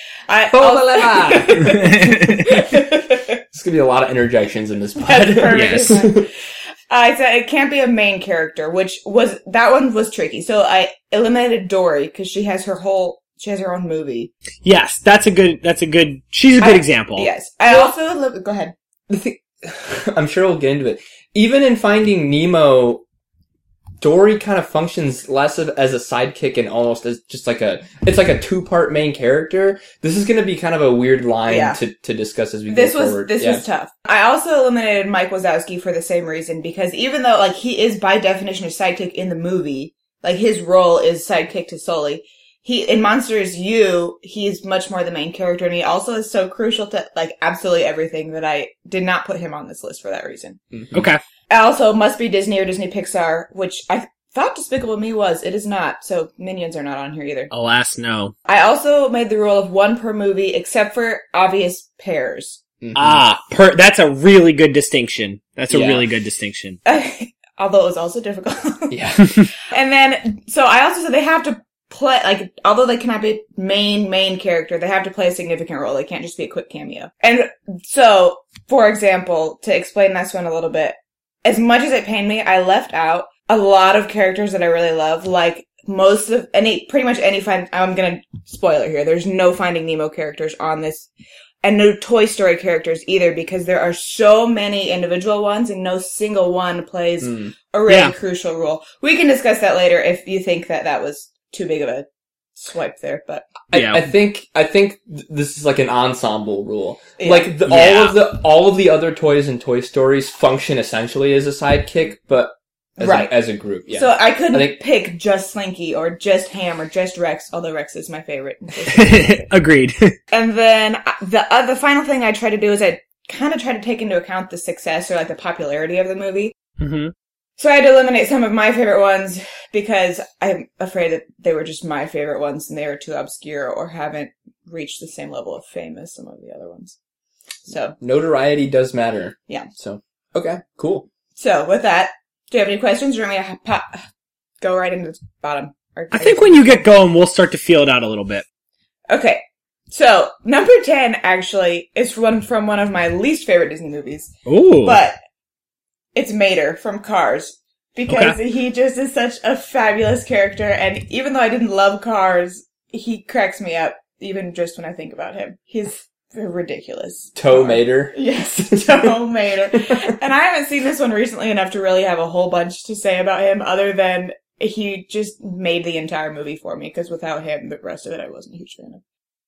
I Oh, la, la, okay. There's gonna be a lot of interjections in this pod. That's perfect. Yes. I said it can't be a main character, which was that one was tricky. So I eliminated Dory because she has her whole she has her own movie. Yes, that's a good, that's a good, she's a good I- example. Yes, I also li- go ahead. the thing, I'm sure we'll get into it. Even in Finding Nemo, Dory kind of functions less of as a sidekick and almost as just like a it's like a two part main character. This is going to be kind of a weird line Yeah. to, to discuss as we This go was forward. this Yeah. was tough. I also eliminated Mike Wazowski for the same reason because even though like he is by definition a sidekick in the movie, like his role is sidekick to Sully. He in Monsters U, he's much more the main character, and he also is so crucial to like absolutely everything that I did not put him on this list for that reason. Mhm. Okay. also must be Disney or Disney Pixar, which I thought Despicable Me was. It is not, so Minions are not on here either. Alas, no. I also made the rule of one per movie, except for obvious pairs. Mhm. Ah, per, that's a really good distinction. That's a Yeah. really good distinction. Although it was also difficult. yeah. and then, so I also said they have to play, like, although they cannot be main, main character, they have to play a significant role. They can't just be a quick cameo. And so, for example, to explain this one a little bit, as much as it pained me, I left out a lot of characters that I really love, like most of any, pretty much any find, I'm gonna spoiler here. There's no Finding Nemo characters on this and no Toy Story characters either because there are so many individual ones and no single one plays Mm. a really Yeah. crucial role. We can discuss that later if you think that that was too big of a swipe there, but I, Yeah. I think I think th- this is like an ensemble rule. Yeah. Like the, Yeah. all of the all of the other toys in Toy Stories function essentially as a sidekick, but as, Right. a, as a group. Yeah. So I couldn't I think- pick just Slinky or just Ham or just Rex, although Rex is my favorite. Agreed. and then uh, the other final thing I try to do is I kind of try to take into account the success or like the popularity of the movie. Mhm. So I had to eliminate some of my favorite ones because I'm afraid that they were just my favorite ones and they were too obscure or haven't reached the same level of fame as some of the other ones. So, Notoriety does matter. Yeah. So, okay, cool. so with that, do you have any questions or am I gonna pop, go right into the bottom? Or- I think when you get going, we'll start to feel it out a little bit. Okay. So, number 10 actually is one from one of my least favorite Disney movies, Ooh. but it's Mater from Cars because he just is such a fabulous character and even though I didn't love Cars, he cracks me up even just when I think about him. He's ridiculous. Toe Mater. Yes, Joe Mater. And I haven't seen this one recently enough to really have a whole bunch to say about him other than he just made the entire movie for me because without him, the rest of it I wasn't a huge fan of.